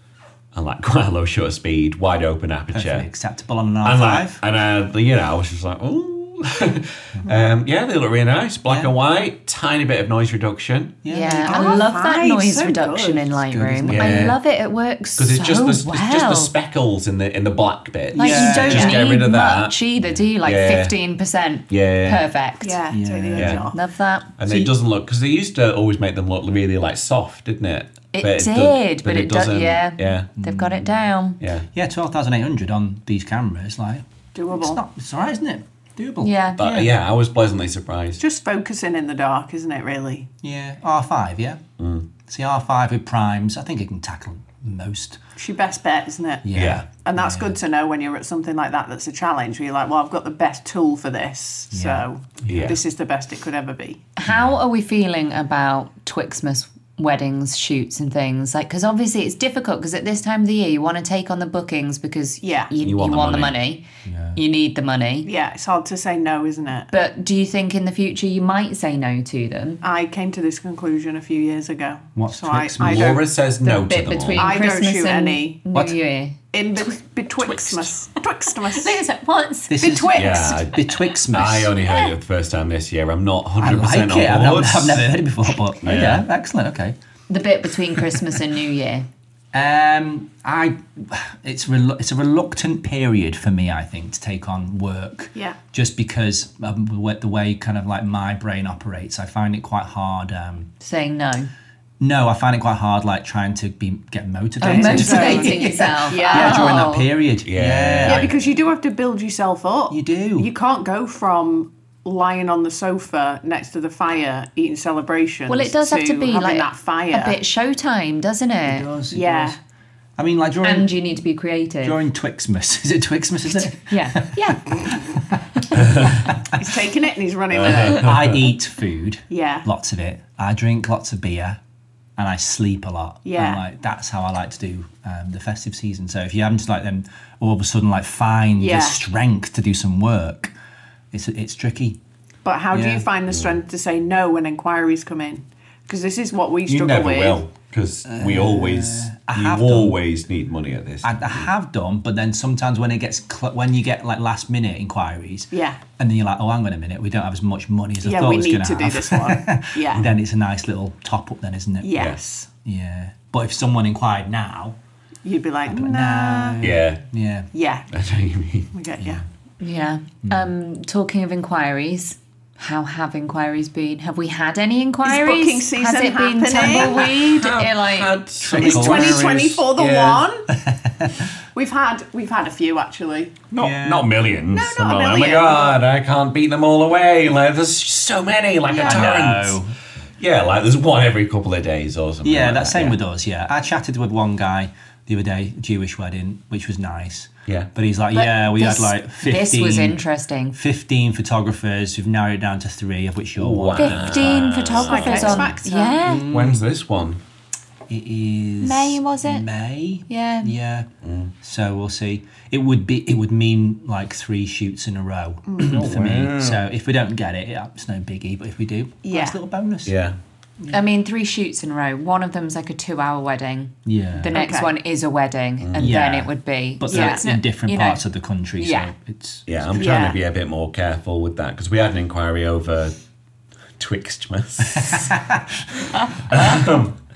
and like quite a low shutter speed, wide open aperture, Perfectly acceptable on an and like R5. and I, you know I was just like oh, um, yeah they look really nice, black Yeah. and white, tiny bit of noise reduction. Yeah, there you go. I love that right, noise so reduction good. in good, Lightroom. isn't it? I Yeah. love it. It works so Because it's just the it's well. just the speckles in the in the black bit. Oh, like Yeah. you don't Just need get rid of that. much either, do you? Like Yeah. fifteen percent. Yeah. Perfect. Yeah, take the edge Yeah. off. Love that. And it doesn't look because they used to always make them look really like soft, didn't it? It But did, does- but, it, does. not Yeah. yeah, They've got it down. yeah. Yeah, 12,800 on these cameras. Like, Doable. it's, not, it's all right, isn't it? Doable. Yeah. But yeah. I was pleasantly surprised. Just focusing in the dark, isn't it? Really. Yeah, R5, yeah? Mm. See, R5 with primes, I think it can tackle most. It's your best bet, isn't it? Yeah. Yeah. And that's good to know when you're at something like that that's a challenge where you're like, well, I've got the best tool for this. So Yeah. this is the best it could ever be. How are we feeling about Twixmas weddings, shoots, and things? Like, because obviously it's difficult because at this time of the year you want to take on the bookings because Yeah. you, you want, the money, you need the money. Yeah, it's hard to say no, isn't it? But do you think in the future you might say no to them? I came to this conclusion a few years ago. What's so I, Twix I Laura don't, says no to Bit them between all. I don't Christmas shoot and any. New What? Year. in be- betwixtmas, twixtmas. It's like, What's This is- betwixt? Yeah, I- Betwixt I only heard it the first time this year. I'm not 100 I like percent it. I've, on board. not, I've never heard it before, but yeah, excellent. Okay. The bit between Christmas and New Year. Um, I, it's relu- it's a reluctant period for me. I think to take on work. Yeah. Just because um, the way- the way kind of like my brain operates, I find it quite hard. Um, Saying no. no, I find it quite hard like trying to be get motivated. Oh, Motivating yourself. Yeah. yeah, during that Oh. period. Yeah. yeah, because you do have to build yourself up. You do. You can't go from lying on the sofa next to the fire eating celebrations. Well, it does have to be having like that fire. a bit showtime, doesn't it? It does, it Yeah. does. I mean, like during And you need to be creative. during Twixmas. Is it Twixmas? Is it? yeah, yeah. He's taking Uh-huh. it and he's running with it. I eat food. Yeah. Lots of it. I drink lots of beer. and I sleep a lot. Yeah. And like that's how I like to do um, the festive season. So if you haven't just like then all of a sudden like find Yeah. the strength to do some work, it's it's tricky. But how do Yeah. you find the strength to say no when inquiries come in? Because this is what we You struggle never with. will because we always, I you have done. always need money at this. I, I have done, but then sometimes when it gets cl- when you get like last minute inquiries, Yeah. and then you're like, oh, hang on a minute, we don't have as much money as I Yeah, thought we was need going to do have. this one. Yeah. then it's a nice little top up, then, isn't it? yes. Yeah. But if someone inquired now, You'd be like, nah. yeah, yeah, Yeah. I know what you mean. We get yeah. Yeah. Hmm. Um, talking of inquiries, how have inquiries been? Have we had any inquiries? booking season Has it been happening? tumbleweed? I've It, like, had some Is inquiries. 2024 the Yeah. one? we've had we've had a few actually. Not, Yeah. not millions. No, not a I'm like, million. Oh my god, I can't beat them all away. Like there's so many, like Yeah. a I torrent. know. Yeah, like there's one every couple of days or something. Yeah, like that's that, same yeah. with us. Yeah, I chatted with one guy the other day, Jewish wedding, which was nice. Yeah. but he's like, But yeah, we this- had like This was 15, interesting. 15 photographers. We've narrowed it down to three, of which you're one. Wow. Uh, 15 photographers X on. Factor. Yeah. When's this one? It is May, was it? May. Yeah. Yeah. Mm. So we'll see. It would be. It would mean like three shoots in a row Mm. for Oh, me. So if we don't get it, yeah, it's no biggie. But if we do, Yeah. nice little bonus. Yeah. Hmm. I mean, three shoots in a row. One of them's like a two hour wedding. Yeah. The next Okay. one is a wedding, and Yeah. then it would be. but so they're it's in not- different you know, parts of the country. Yeah. So it's Yeah, I'm trying Yeah. to be a bit more careful with that because we had an inquiry over Twixtmas. um,